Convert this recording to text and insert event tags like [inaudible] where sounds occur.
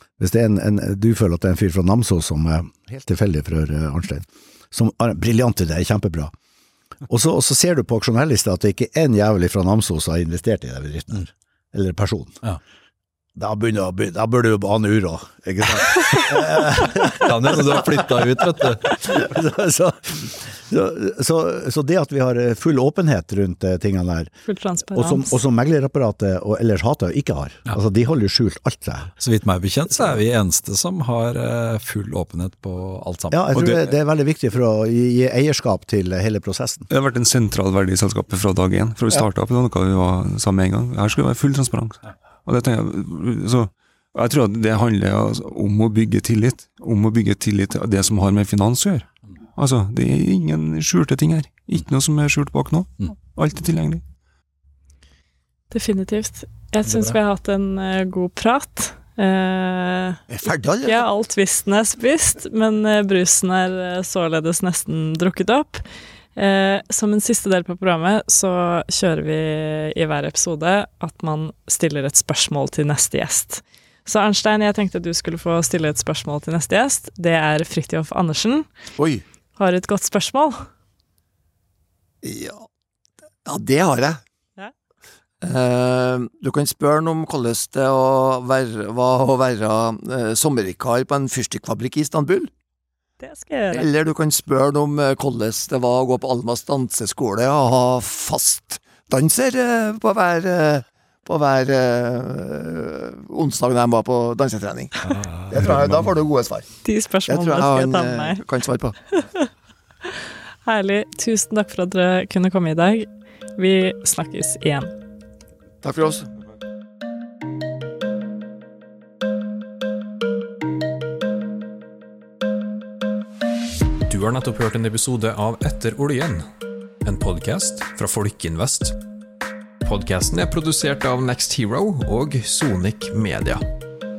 hvis en, en, du føler at det er en fyr fra Namsos som er helt tilfeldig for Arnstein, som har en briljant idé, kjempebra, og så, og så, ser du på aksjonærlista at det ikke er en jævel fra Namsos har investert i den bedriften, eller personen. Ja. Da, begynner, da bør du jo ane uro, ikke sant? [laughs] kan hende du har flytta ut, vet du. [laughs] så, så, så, så, det at vi har full åpenhet rundt tingene der, full og som, og som meglerapparatet og ellers hater ikke har, ja. altså de holder skjult alt det. Så vidt meg bekjent så er vi eneste som har full åpenhet på alt sammen. Ja, jeg tror det, det, er veldig viktig for å gi, gi, eierskap til hele prosessen. Det har vært en sentral verdi i selskapet fra dag én, fra vi starta opp, det var noe vi var sammen med en gang. Her skulle det være full transparens. Ja. Og det tenker jeg, så jeg tror at det handler altså om å bygge tillit. Om å bygge tillit til det som har med finans å gjøre. Altså, det er ingen skjulte ting her. Ikke noe som er skjult bak noe. Mm. Alt er tilgjengelig. Definitivt. Jeg syns vi har hatt en uh, god prat. Uh, er ferdig, Ikke alt vissten er spist, men uh, brusen er således nesten drukket opp. Eh, som en siste del på programmet så kjører vi i hver episode at man stiller et spørsmål til neste gjest. Så Arnstein, jeg tenkte at du skulle få stille et spørsmål til neste gjest. Det er Fridtjof Andersen. Oi. Har du et godt spørsmål? Ja, ja det har jeg. Ja. Eh, du kan spørre ham om hvordan det var å være eh, sommervikar på en fyrstikkfabrikk i Istanbul. Det skal jeg gjøre. Eller du kan spørre om eh, hvordan det var å gå på Almas danseskole og ha fast danser eh, på hver, eh, på hver øh, onsdag da jeg var på dansetrening. Tror jeg, Da får du gode svar. De Det spørsmålene tror jeg skal jeg ta med meg. kan svare på. [laughs] Herlig. Tusen takk for at dere kunne komme i dag. Vi snakkes igjen. Takk for oss. Du har nettopp hørt en episode av Etter oljen, en podkast fra Folkinvest. Podkasten er produsert av Next Hero og Sonic Media.